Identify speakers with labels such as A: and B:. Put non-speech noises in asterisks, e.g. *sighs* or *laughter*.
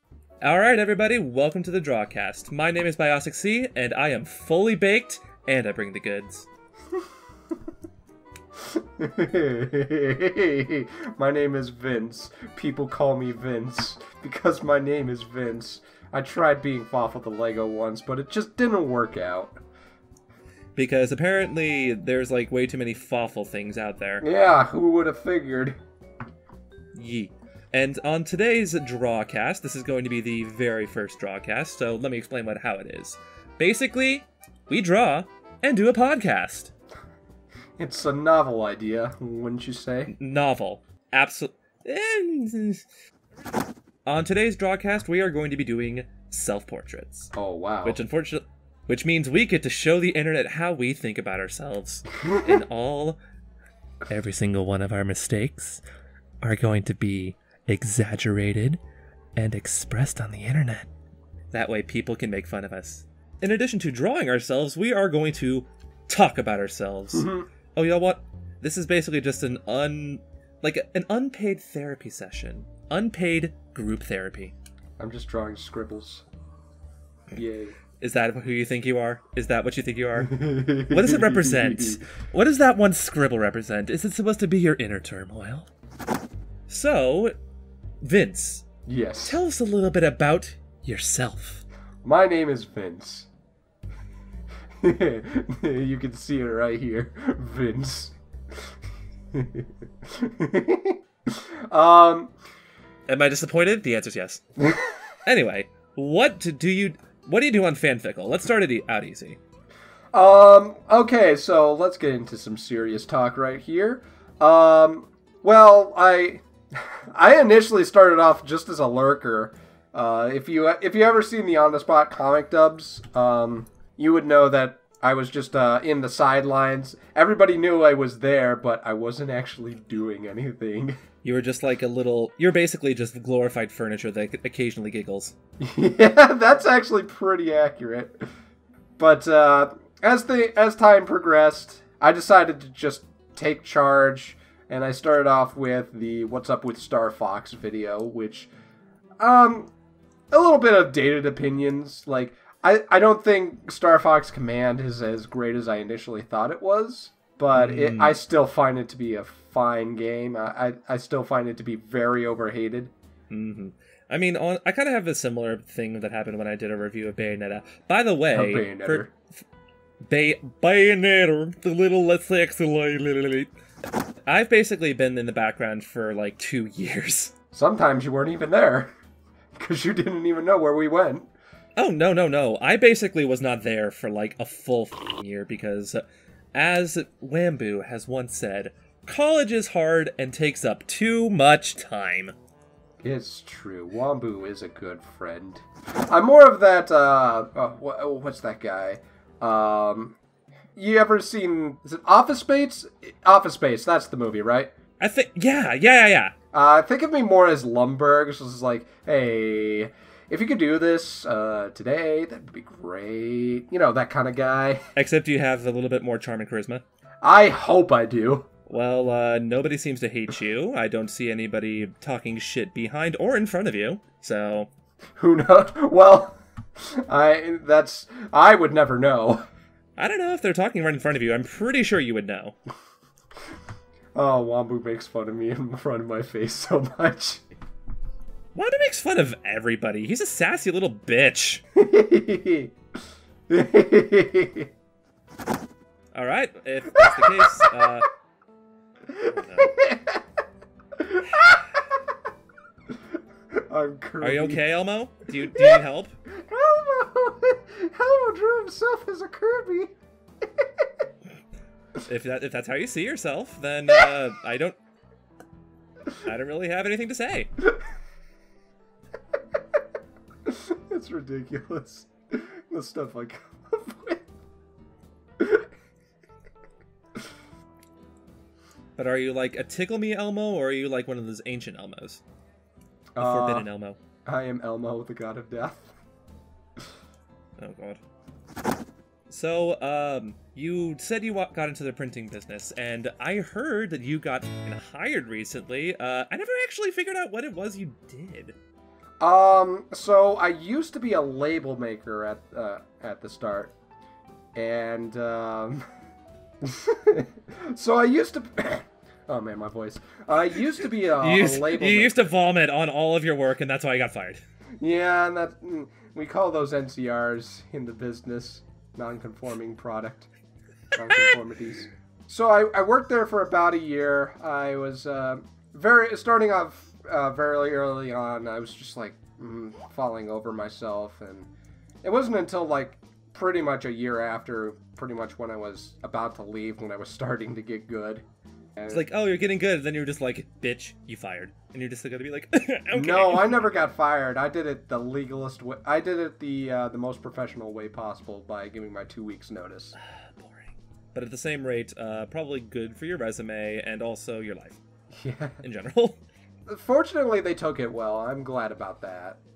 A: All right, everybody, welcome to the Drawcast. My name is Biosic C, and I am fully baked, and I bring the goods. *laughs*
B: my name is Vince. People call me Vince because my name is Vince. I tried being Fawful the Lego once, but it just didn't work out.
A: Because apparently there's like way too many fawful things out there.
B: Yeah, who would have figured?
A: Yee. And on today's drawcast, this is going to be the very first drawcast, so let me explain what how it is. Basically, we draw and do a podcast.
B: It's a novel idea, wouldn't you say?
A: Novel. Absolutely. Eh, on today's drawcast, we are going to be doing self-portraits.
B: Oh wow.
A: Which unfortunately which means we get to show the internet how we think about ourselves. *laughs* and all every single one of our mistakes are going to be exaggerated and expressed on the internet. That way people can make fun of us. In addition to drawing ourselves, we are going to talk about ourselves.
B: Mhm.
A: Oh, you know what? This is basically just an un like an unpaid therapy session. Unpaid group therapy.
B: I'm just drawing scribbles. Yay.
A: Is that who you think you are? Is that what you think you are? *laughs* What does it represent? What does that one scribble represent? Is it supposed to be your inner turmoil? So, Vince,
B: Yes.
A: tell us a little bit about yourself.
B: My name is Vince. *laughs* you can see it right here, Vince. *laughs* um,
A: Am I disappointed? The answer's yes. anyway, what do you what do you do on Fanfickle? Let's start it e- out easy.
B: um, okay, so let's get into some serious talk right here. Um, well, I, *laughs* I initially started off just as a lurker. Uh, if you if you ever seen the on the spot comic dubs, um, you would know that I was just uh, in the sidelines. Everybody knew I was there, but I wasn't actually doing anything. *laughs*
A: You were just like a little you're basically just glorified furniture that occasionally giggles.
B: yeah, that's actually pretty accurate. But uh, as the as time progressed, I decided to just take charge, and I started off with the "What's Up with Star Fox" video, which, um, a little bit of dated opinions. Like, I I don't think Star Fox Command is as great as I initially thought it was, but it, I still find it to be a fine game. I, I I still find it to be very overhated.
A: Mm-hmm. I mean, on, I kind of have a similar thing that happened when I did a review of Bayonetta. By the way,
B: Bayonetta.
A: for- Bay Bayonetta, the little let's say excellent. I've basically been in the background for like two years.
B: Sometimes you weren't even there because you didn't even know where we went.
A: Oh no no no! I basically was not there for like a full year because, uh, as Wambu has once said, college is hard and takes up too much time.
B: It's true. Wambu is a good friend. I'm more of that. Uh, uh wha- what's that guy? Um, you ever seen? Is it Office Space? Office Space. That's the movie, right?
A: I think yeah yeah yeah yeah.
B: Uh, think of me more as Lumbergh. So it's like, hey, if you could do this uh, today, that'd be great. You know that kind of guy. *laughs*
A: Except you have a little bit more charm and charisma.
B: I hope I do.
A: Well, uh, nobody seems to hate you. I don't see anybody talking shit behind or in front of you. So,
B: Who knows? *laughs* Well, I that's I would never know.
A: I don't know if they're talking right in front of you. I'm pretty sure you would know. *laughs*
B: Oh, Wambu makes fun of me in front of my face so much.
A: Wambu makes fun of everybody. He's a sassy little bitch. *laughs* All right, if that's the case, uh, *laughs*
B: I'm Kirby.
A: are you okay, Elmo? Do you, do you need help?
B: Elmo! *laughs* Elmo drew himself as a Kirby.
A: If that if that's how you see yourself, then uh, I don't I don't really have anything to say.
B: It's ridiculous. *laughs* The stuff I come up with.
A: But are you like a tickle me Elmo, or are you like one of those ancient Elmos, a
B: Uh,
A: forbidden Elmo?
B: I am Elmo, the god of death.
A: Oh god. So, um, you said you got into the printing business, and I heard that you got hired recently. Uh, I never actually figured out what it was you did.
B: Um, so I used to be a label maker at uh, at the start, and um, *laughs* so I used to. *coughs* oh man, my voice. I used to be a,
A: you used,
B: a label.
A: you
B: maker.
A: used to vomit on all of your work, and that's why you got fired.
B: Yeah, and that mm, we call those NCRs in the business non-conforming product, non-conformities. *laughs* so I, I worked there for about a year. I was uh, very starting off uh, very early on. I was just like mm, falling over myself, and it wasn't until like pretty much a year after, pretty much when I was about to leave, when I was *laughs* starting to get good. And
A: It's like, oh, you're getting good. And then you're just like, bitch, you fired. And you're just gonna be like, *laughs* okay.
B: No, I never got fired. I did it the legalist way. I did it the uh, the most professional way possible by giving my two weeks notice. *sighs*
A: Boring. But at the same rate, uh, probably good for your resume and also your life *laughs*
B: Yeah.
A: in general.
B: Fortunately, they took it well. I'm glad about that.